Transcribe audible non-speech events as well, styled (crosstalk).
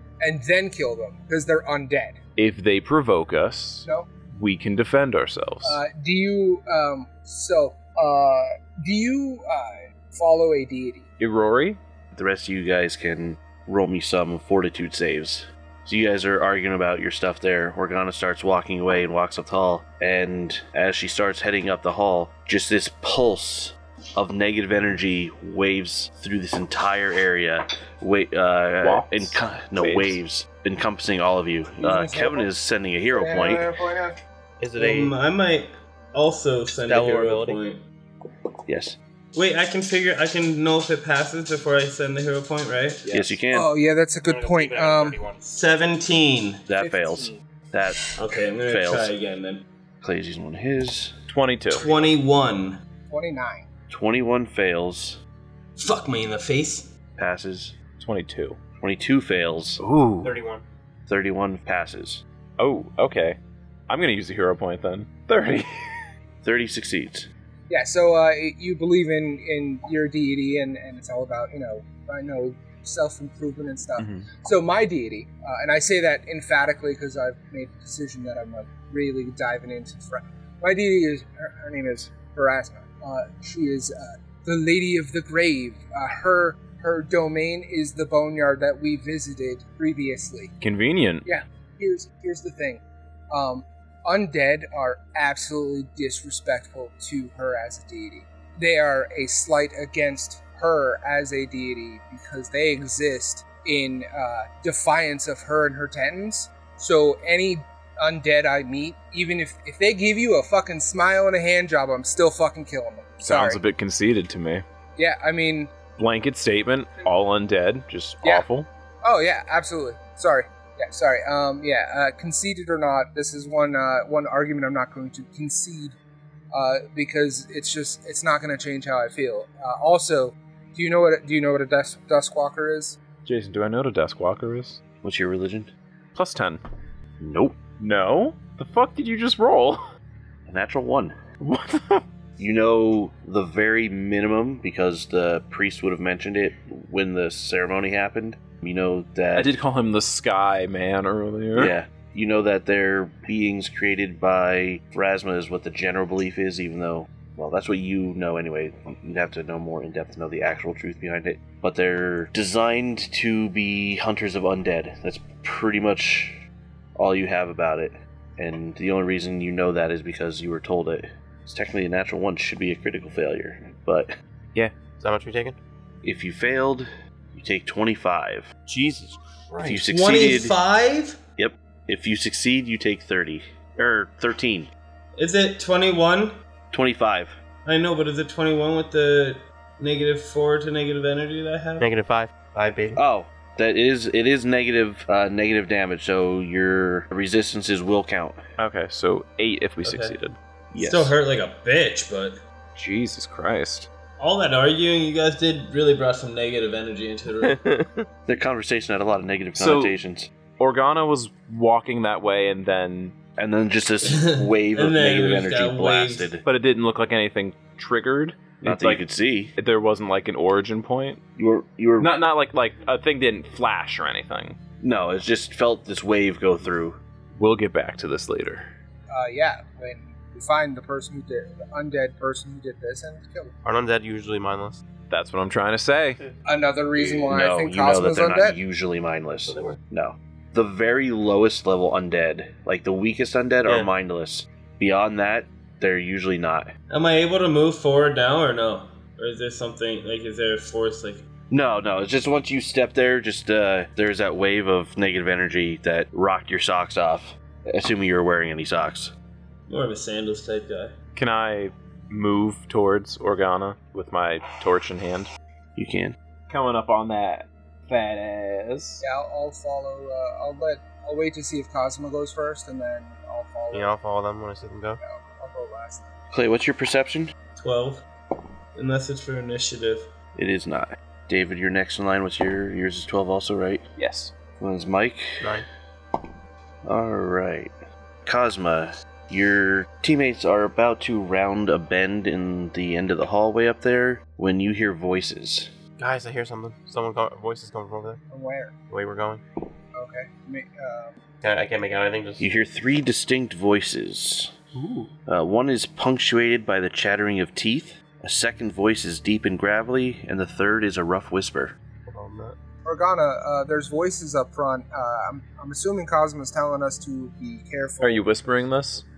And then kill them because they're undead. If they provoke us, No. we can defend ourselves. Uh, do you um? So uh, do you uh, follow a deity? Irori, The rest of you guys can roll me some fortitude saves. So you guys are arguing about your stuff there. Organa starts walking away and walks up the hall. And as she starts heading up the hall, just this pulse of negative energy waves through this entire area. Wait, uh, Wafts? enco- no Waves. waves. encompassing all of you. Uh, Kevin is sending a hero point. Is it um, Mm. a I might also send a Stellar hero ability. point. Yes, Wait, I can figure. I can know if it passes before I send the hero point, right? yes, you can. Oh yeah, that's a good point. Um, Seventeen. that fails. That Okay, I'm gonna Fails. try again then. Clay's using one of his. 22. Twenty-one. twenty-nine. Twenty-one fails, Fuck me in the face. passes. 22. Twenty-two fails. Ooh. 31? 31 passes. Oh, okay. I'm going to use a hero point then. (laughs) 30. 30 succeeds. Yeah, so uh, you believe in in your deity, and and it's all about you know I know self improvement and stuff. Mhm. So my deity, uh, and I say that emphatically because I've made the decision that I'm like really diving into. Fr- my deity is her, her name is Verasma. Uh, she is uh, the Lady of the Grave. Uh, her her domain is the boneyard that we visited previously. Convenient. Here's here's the thing, um, undead are absolutely disrespectful to her as a deity. They are a slight against her as a deity because they exist in uh, defiance of her and her tentacles. So any undead I meet, even if if they give you a fucking smile and a hand job, I'm still fucking killing them. Sorry. Sounds a bit conceited to me. yeah, I mean, Blanket statement, all undead, just Yeah. awful. Oh yeah, absolutely. Sorry. Yeah, sorry. Um, yeah, uh, conceded or not, this is one uh, one argument I'm not going to concede uh, because it's just it's not going to change how I feel. Uh, also, do you know what do you know what a dusk duskwalker is? Jason, do I know what a desk walker is? What's your religion? Plus 10. Nope. No? The fuck did you just roll? (laughs) A natural one. What the? You know the very minimum because the priest would have mentioned it when the ceremony happened. You know that. I did call him the Sky Man earlier. Yeah. You know that they're beings created by Phrasma is what the general belief is, even though, well, that's what you know anyway. You'd have to know more in depth to know the actual truth behind it. But they're designed to be hunters of undead. That's pretty much all you have about it. And the only reason you know that is because you were told it. It's technically a natural one, should be a critical failure. But Is that much you're taking? if you failed, you take 25. If Jesus you Christ. succeeded, Twenty-five. if you succeed, you take 30. Or 13. Is it twenty-one? 25. I know, but is it twenty-one with the negative four to negative energy that I have? Negative 5. 5, baby. Oh, that is it is negative uh, negative damage. So your resistances will count. Okay, so 8 if we Okay. succeeded. Yes. Still hurt like a bitch, but Jesus Christ. all that arguing you guys did really brought some negative energy into the room. The conversation had a lot of negative So- connotations, Organa was walking that way and then and then just (laughs) this wave of And then negative we energy got blasted. but it didn't look like anything triggered. Not It's that like you could see. there wasn't like an origin point. You were you were Not not like like a thing didn't flash or anything. no. It just felt this wave go through. We'll get back to this later. Uh, yeah, when you find the person who did the undead person who did this and kill them. Aren't undead usually mindless? That's what I'm trying to say. Another reason why no, I think you know that Cosmo's they're undead. not usually mindless. No, the very lowest level undead, like the weakest undead, Yeah. are mindless. Beyond that, they're usually not. Am I able to move forward now or no? Or is there something like is there a force like No, no. It's just once you step there, just uh, there's that wave of negative energy that rocked your socks off. Assuming you were wearing any socks. more of a sandals type guy? Can I move towards Organa with my torch in hand? You can. Coming up on that fat ass. Yeah, I'll, I'll follow. Uh, I'll let. I'll wait to see if Cosmo goes first, and then I'll follow. You know, I'll follow them when I see them go. Yeah, I'll, I'll go last. Clay, what's your perception? 12. Unless it's for initiative. It is not. David, you're next in line. What's your yours is twelve also, right? Yes. One's Mike. Nine. All right. Cosma, your teammates are about to round a bend in the end of the hallway up there when you hear voices. Guys, I hear something. Someone go- voices coming from over there. From where? The way we're going. Okay. Me, um, I, I can't make out anything. Just You hear three distinct voices. Ooh. Uh, one is punctuated by the chattering of teeth, a second voice is deep and gravelly, and the third is a rough whisper. Hold on a minute. Organa, uh, there's voices up front. Uh, I'm, I'm assuming Cosmo's telling us to be careful. Are you whispering this?